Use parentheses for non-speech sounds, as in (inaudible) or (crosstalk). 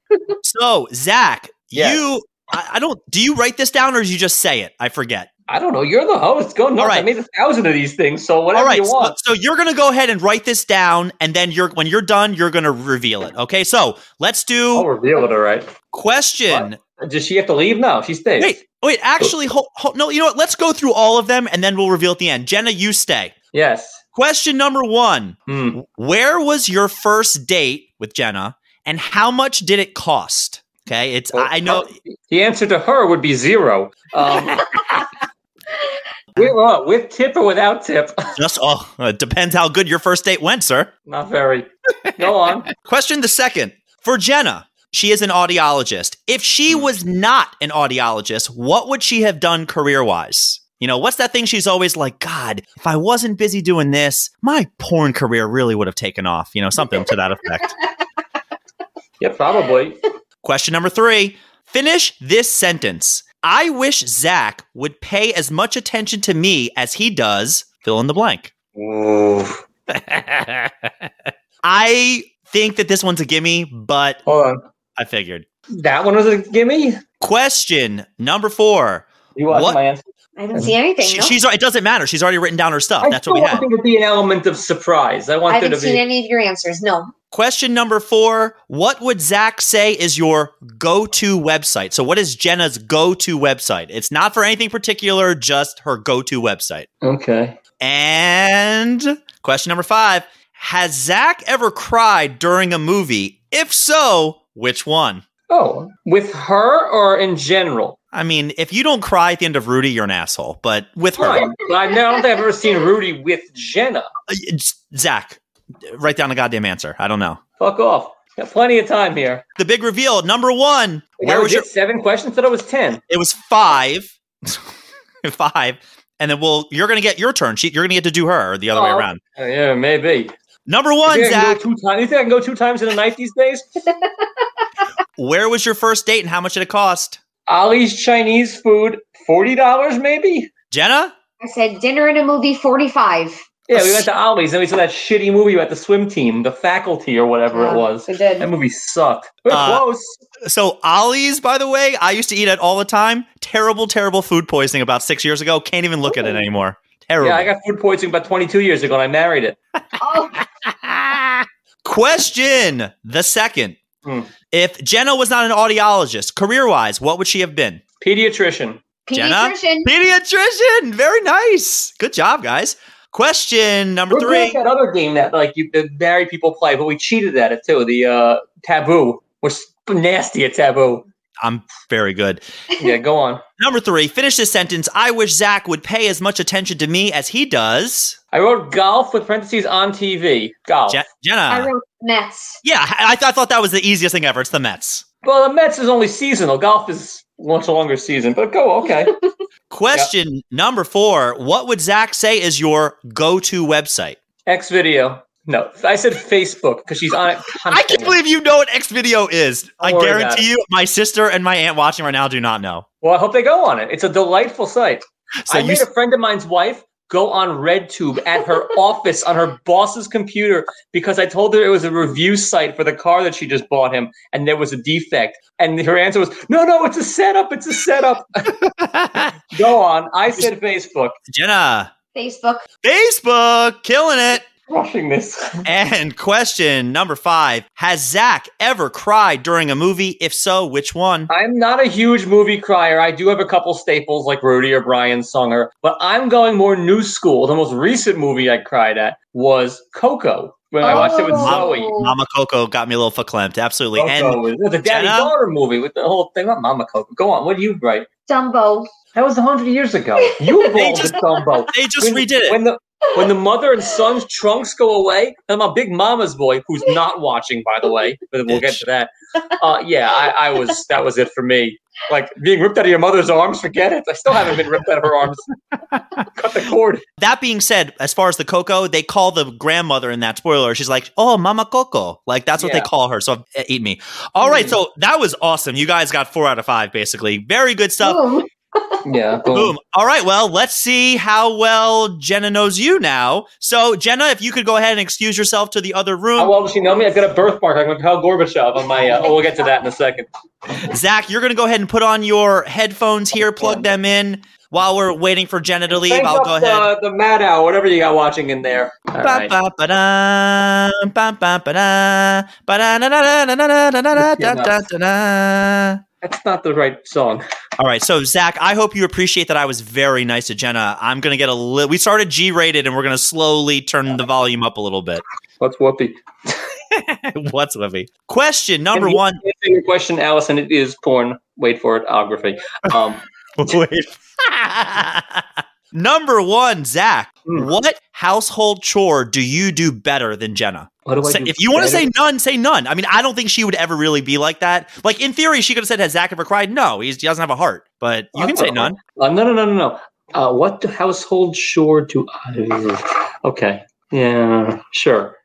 So, Zach, Yes. you, I, I don't, do you write this down or do you just say it? I forget. I don't know. You're the host. Go nuts. I right. made a thousand of these things, so whatever All right. you So, want. so you're going to go ahead and write this down. And then you're, when you're done, you're going to reveal it. Okay. So, let's I'll do reveal it. All right. question Does she have to leave? No, she stays. Wait, wait, actually, ho ho- no, you know what? Let's go through all of them and then we'll reveal at the end. Jenna, you stay. Yes. Question number one Hmm. Where was your first date with Jenna and how much did it cost? Okay, it's, I I know, The answer to her would be zero. (laughs) Um, with, uh, with tip or without tip? (laughs) just, oh, it depends how good your first date went, sir. Not very. Go on. Question the second for Jenna. She is an audiologist. If she Hmm. was not an audiologist, what would she have done career wise? You know, what's that thing she's always like, God, if I wasn't busy doing this, my porn career really would have taken off, you know, something to that effect. Yeah, probably. Question number three finish this sentence. I wish Zach would pay as much attention to me as he does, fill in the blank. Ooh. I think that this one's a gimme, but Hold on. I figured. That one was a gimme? Question number four. You watch What? my answer. I don't see anything. She, no. she's it doesn't matter. She's already written down her stuff. I Oh, That's what we still had. want there to be an element of surprise. I I want there haven't to seen be. any of your answers. No. Question number four. What would Zach say is your go-to website? So what is Jenna's go-to website? It's not for anything particular, just her go-to website. Okay. And question number five. Has Zach ever cried during a movie? If so, which one? Oh, with her or in general? I mean, if you don't cry at the end of Rudy, you're an asshole. But with her, Fine. But I, no, I don't think I've ever seen Rudy with Jenna. Uh, it's- Zach, write down a goddamn answer. I don't know. Fuck off. Got plenty of time here. The big reveal, number one. Where Where was your? seven questions? That I was ten. It was five, (laughs) five, and then we'll. You're gonna get your turn. She, you're gonna get to do her or the other way Oh. around. Oh, yeah, maybe. Number You one, think I can Zach. go two times? You think I can go two times in a night these (laughs) days? Where was your first date and how much did it cost? Ollie's Chinese food, forty dollars maybe. Jenna, I said dinner and a movie 45. Yeah, we went to Ollie's and we saw that shitty movie about the swim team, the faculty or whatever it was. We did. That movie sucked. We're Uh, close. So Ollie's, by the way, I used to eat at all the time. Terrible, terrible food poisoning about six years ago. Can't even look at it anymore. Terrible. Yeah, I got food poisoning about twenty-two years ago, and I married it. Oh, Question the second. Hmm. If Jenna was not an audiologist, career wise, what would she have been? Pediatrician. Jenna? pediatrician. Pediatrician. Very nice. Good job, guys. Question number We're good at three. that other game that like you, the married people play, but we cheated at it too. The uh, taboo. We're s- nasty at taboo. I'm very good. Yeah, go on. Number three, finish this sentence. I wish Zach would pay as much attention to me as he does. I wrote golf with parentheses on TV. Golf. Je- Jenna. I wrote Mets. yeah, I, I thought that was the easiest thing ever. It's the Mets. Well, the Mets is only seasonal. Golf is much longer season, but go okay. (laughs) Question number four What would Zach say is your go to website? X video. No, I said Facebook because she's on it. I can't constantly. believe you know what X video is. I Don't worry about guarantee you, my sister and my aunt watching right now do not know. Well, I hope they go on it. It's a delightful site. So I you, made a friend of mine's wife go on RedTube (laughs) at her office on her boss's computer because I told her it was a review site for the car that she just bought him, and there was a defect. And her answer was, "No, no, it's a setup. It's a setup." go on. I said Facebook. (laughs) Jenna, Facebook. Facebook, killing it. Crushing this. (laughs) And question number five Has Zach ever cried during a movie? If so, which one? I'm not a huge movie crier. I do have a couple staples like Rudy or Brian Sunger, but I'm going more new school. The most recent movie I cried at was Coco. when I watched it with Oh. Zoe. Mama Coco got me a little verklempt. Absolutely. And Coco, the daddy Jenna? daughter movie with the whole thing about Mama Coco. Go on, what do you write? Dumbo. That was hundred years ago. (laughs) You involved just- with Dumbo. they (laughs) just redid it. When the when the mother and son's trunks go away, and my big mama's boy, who's not watching, by the way, but we'll get to that. Uh, yeah, I, I was. That was it for me. Like being ripped out of your mother's arms. Forget it. I still haven't been ripped out of her arms. Cut the cord. That being said, as far as the Coco, they call the grandmother in that spoiler. She's like, "Oh, Mama Coco," like that's what Yeah. Mm. they call her. So eh, eat me. All right, so that was awesome. You guys got four out of five, basically. Very good stuff. Boom. Yeah. (laughs) Boom. All right, well, let's see how well Jenna knows you now. So Jenna, if you could go ahead and excuse yourself to the other How room, well does she know me? I've got a birthmark. I'm like Mikhail Gorbachev on my. Uh, oh, we'll get to that in a second. Zach, you're gonna go ahead and put on your headphones here, plug them in. While we're waiting for Jenna to leave, Crank I'll up go ahead. The, the Maddow, whatever you got watching in there. All right. Ba-ba-ba-da, ba-ba-ba-da, ba-da-da-da-da-da-da-da-da-da-da-da. That's not the right song. All right, so Zach, I hope you appreciate that I was very nice to Jenna. I'm gonna get a little. We started G-rated, and we're gonna slowly turn the volume up a little bit. (laughs) What's Whoopi? What's with me? Question number Can you one. Answer your question, Allison. It is porn. Wait for it. (laughs) Ography. Um, Wait. (laughs) number one, Zach. Hmm. What household chore do you do better than Jenna? what do I Say- do if you want to better? say none, say none. I mean, I don't think she would ever really be like that. Like in theory, she could have said, "Has Zach ever cried?" No, he's, he doesn't have a heart. But you can say none. Uh, no, no, no, no, no. Uh, what household chore do I? Okay. Yeah. Sure.